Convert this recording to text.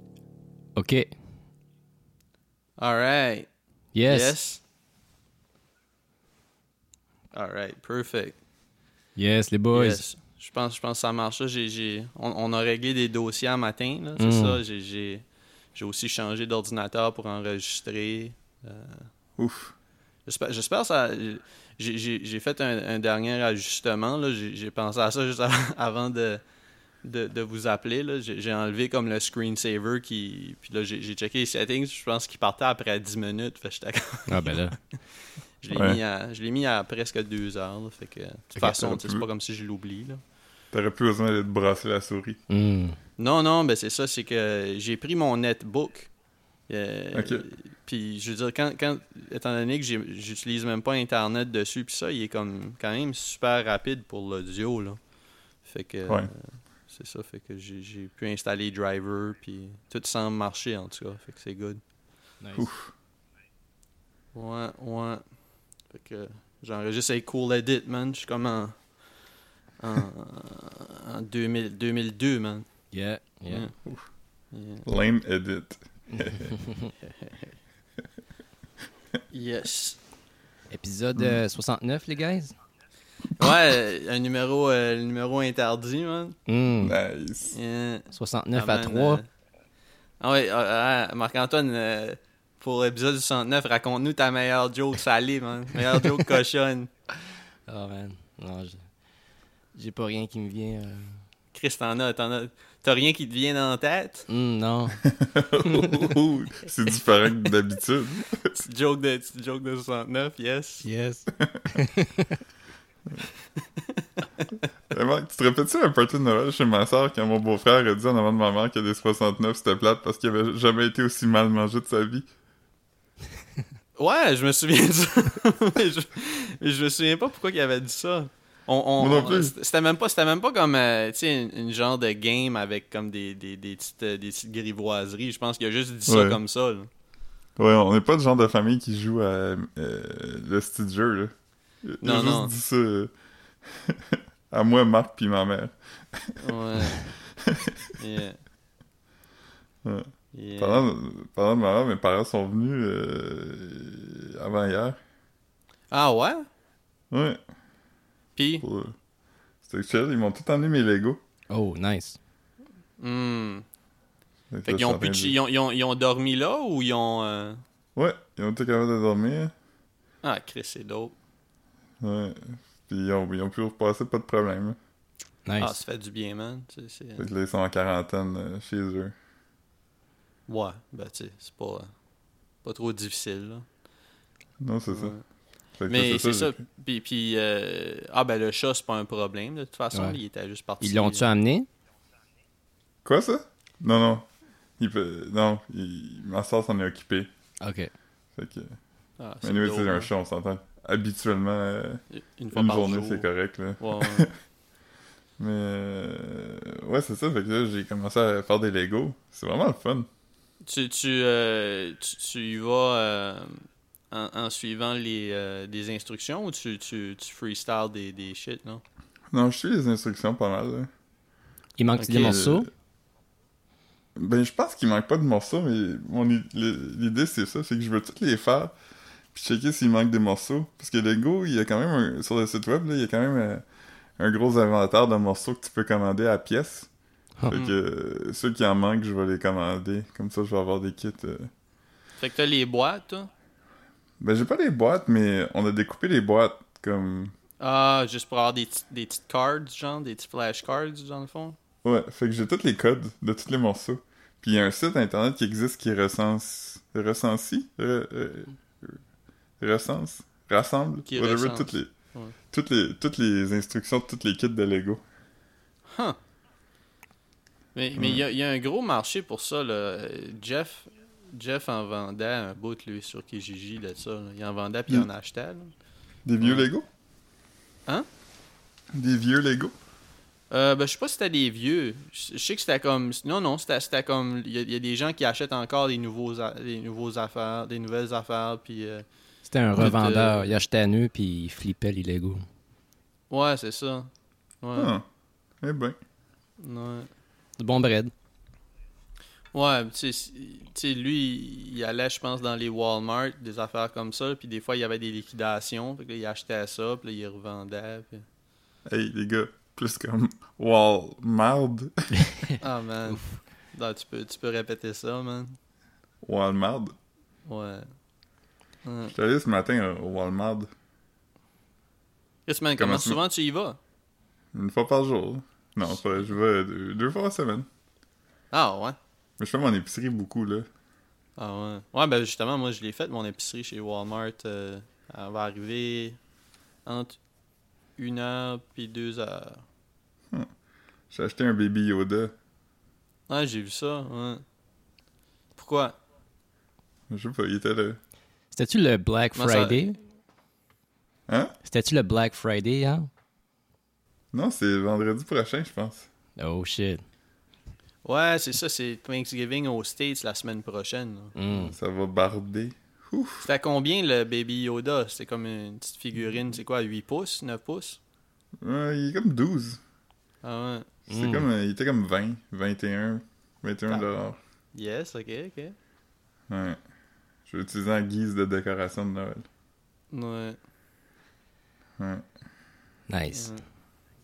OK. Alright. Yes. Yes. Alright, perfect. Yes, les boys. Yes. Je pense, je pense que ça marche. là. J'ai, j'ai- on, on a réglé des dossiers un matin, là, c'est Mm. ça. J'ai, j'ai, j'ai aussi changé d'ordinateur pour enregistrer. Euh, Ouf. J'espère, j'espère que ça. J'ai, fait un, un dernier ajustement. Là. J'ai, j'ai pensé à ça juste avant, avant de, de, de vous appeler. Là. J'ai, j'ai enlevé comme le screensaver qui. Puis là, j'ai, j'ai checké les settings. Je pense qu'il partait après 10 minutes. Fait que Ah, ben là. je, l'ai Ouais. mis à, je l'ai mis à presque 2 heures. là. Fait que, de toute façon, t'aurais tu sais, c'est pas comme si je l'oublie. Là. T'aurais plus besoin de te brasser la souris. Hmm. Non, non, ben c'est ça. C'est que j'ai pris mon netbook. Euh. Puis, je veux dire, quand, quand, étant donné que j'ai- j'utilise même pas Internet dessus, puis ça, il est comme quand même super rapide pour l'audio, là. Fait que, Ouais. euh, c'est ça, fait que j'ai pu installer Driver, puis tout semble marcher, en tout cas, fait que c'est good. Nice. Ouf. Ouais, ouais. Fait que j'enregistre avec Cool Edit, man. Je suis comme en, en, en 2000 2002, man. Yeah, yeah. Lame edit. Yes. Épisode euh, 69, les guys? Ouais, un numéro, euh, le numéro interdit, man. Hmm. Nice. Yeah. 69 Ah, à man, 3. euh, Ah ouais, ah, ah, Marc-Antoine, euh, pour l'épisode 69, raconte-nous ta meilleure joke salée, man. Meilleure joke cochonne. Oh, man. Non, j'ai- pas rien qui me vient. euh. Chris, t'en as, t'en as. T'as rien qui te vient dans la tête? Hmm, non. C'est différent que d'habitude. Petite joke de, joke de 69, yes. Yes. Tu te rappelles-tu un party de Noël chez ma soeur quand mon beau-frère a dit en avant de ma mère que des 69 c'était plate parce qu'il avait jamais été aussi mal mangé de sa vie? Ouais, je me souviens de ça. mais, je, me souviens pas pourquoi il avait dit ça. On, on- c'était même pas, c'était même pas comme, euh, tu sais, une, une genre de game avec comme des, des, des petites, euh, des petites grivoiseries. Je pense qu'il a juste dit ça comme ça. là. Ouais, on n'est pas le genre de famille qui joue à euh, le style jeu, là. Non, juste non. dit ça euh, à moi, Marc, puis ma mère. Ouais. yeah. Ouais. Yeah. Pendant, pendant ma mère, mes parents sont venus euh, avant hier. Ah ouais? Ouais. Puis, euh, C'était chill, ils m'ont tout emmené mes Legos. Oh, nice. hmm. Fait qu'ils ont, de- ils, ont, ils, ont, ils ont dormi là ou ils ont. euh, Ouais, ils ont été capables de dormir. Ah, Chris, c'est dope. Ouais. Puis ils ont, ils ont pu repasser, pas de problème. Nice. Ah, ça fait du bien, man. Tu sais, Fait que là, ils sont en quarantaine euh, chez eux. Ouais, ben, tu sais, c'est pas, pas trop difficile, là. Non, c'est ça. Ouais. Mais c'est ça. j'ai- Puis, puis euh, ah, ben, le chat, c'est pas un problème, de toute façon. Ouais. Il était juste parti. Ils l'ont-tu amené? Quoi, ça? Non, non. Il peut... Non, il... ma soeur s'en est occupée. OK. Fait que... Ah, Mais anyway, c'est un hein. chat, on s'entend. Habituellement, euh, Une fois une par journée, jour. c'est correct, là. Ouais, ouais. Mais... euh, Ouais, c'est ça. Fait que là, j'ai commencé à faire des Legos. C'est vraiment le fun. tu, tu, euh, tu, tu y vas euh, en, en suivant les, euh, des instructions ou tu, tu, tu freestyle des, des shit, non? Non, je suis les instructions pas mal, là. Il manque des morceaux? Euh, Ben, je pense qu'il manque pas de morceaux, mais mon l'idée, c'est ça. C'est que je veux toutes les faire, puis checker s'il manque des morceaux. Parce que Lego, il y a quand même, un- sur le site web, là, il y a quand même euh, un gros inventaire de morceaux que tu peux commander à pièce. Ah. Fait que euh, ceux qui en manquent, je vais les commander. Comme ça, je vais avoir des kits. euh. Fait que t'as les boîtes, toi? Ben, j'ai pas les boîtes, mais on a découpé les boîtes comme... Ah, juste pour avoir des, des petites cards, genre, des petits flashcards, dans le fond? Ouais, fait que j'ai tous les codes de tous les morceaux. Puis il y a un site internet qui existe qui recense... Recensie? Re- re- recense? Rassemble? Qui Whatever, recense. toutes les... Ouais. Toutes les, toutes les instructions de tous les kits de Lego. Huh. Mais mais il y, a- il y a un gros marché pour ça, là. Jeff, Jeff en vendait un bout, lui, sur Kijiji, de ça. là. Il en vendait puis il en achetait, là. Des vieux Ouais. Lego? Hein? Des vieux Lego? Euh, ben, je sais pas si c'était des vieux. Je sais que c'était comme. Non, non, c'était comme. Il y, a- il y a des gens qui achètent encore des nouveaux, a- des nouveaux affaires, des nouvelles affaires, puis. euh, C'était un revendeur. Il achetait à nu, puis il flippait les Legos. Ouais, c'est ça. Ouais. Ah. Eh ben. ouais. Du bon bread. Ouais, tu sais, lui, il allait, je pense, dans les Walmart, des affaires comme ça, puis des fois, il y avait des liquidations, là, il achetait ça, puis là, il revendait, puis... Hey, les gars, plus comme Walmart. Ah, man. Non, tu, peux, tu peux répéter ça, man. Walmart? Ouais. Ouais. J'étais allé ce matin au Walmart. Man, Comment comment tu- souvent tu y vas? Une fois par jour. Non, pas, je vais deux, deux fois par semaine. Ah, ouais. Mais je fais mon épicerie beaucoup, là. Ah, ouais. Ouais, ben, justement, moi, je l'ai fait, mon épicerie chez Walmart. euh, elle va arriver entre une heure puis deux heures. J'ai acheté un Baby Yoda. Ouais, j'ai vu ça, ouais. Pourquoi? Je sais pas, il était là. C'était-tu le Black Comment ça- Friday? Hein? C'était-tu le Black Friday, hein? Non, c'est vendredi prochain, je pense. Oh shit. Ouais, c'est ça, c'est Thanksgiving aux States la semaine prochaine. là. Mm. Ça va barder. Ouf. C'était à combien le Baby Yoda? C'était comme une petite figurine, c'est quoi, 8 pouces, 9 pouces? Ouais, il est comme 12. Ah ouais. C'est Mm. comme, euh, il était comme 20, 21, 21 Ah. dollars. Yes, ok, ok. Ouais. Je vais l'utiliser en guise de décoration de Noël. Ouais. Ouais. Nice.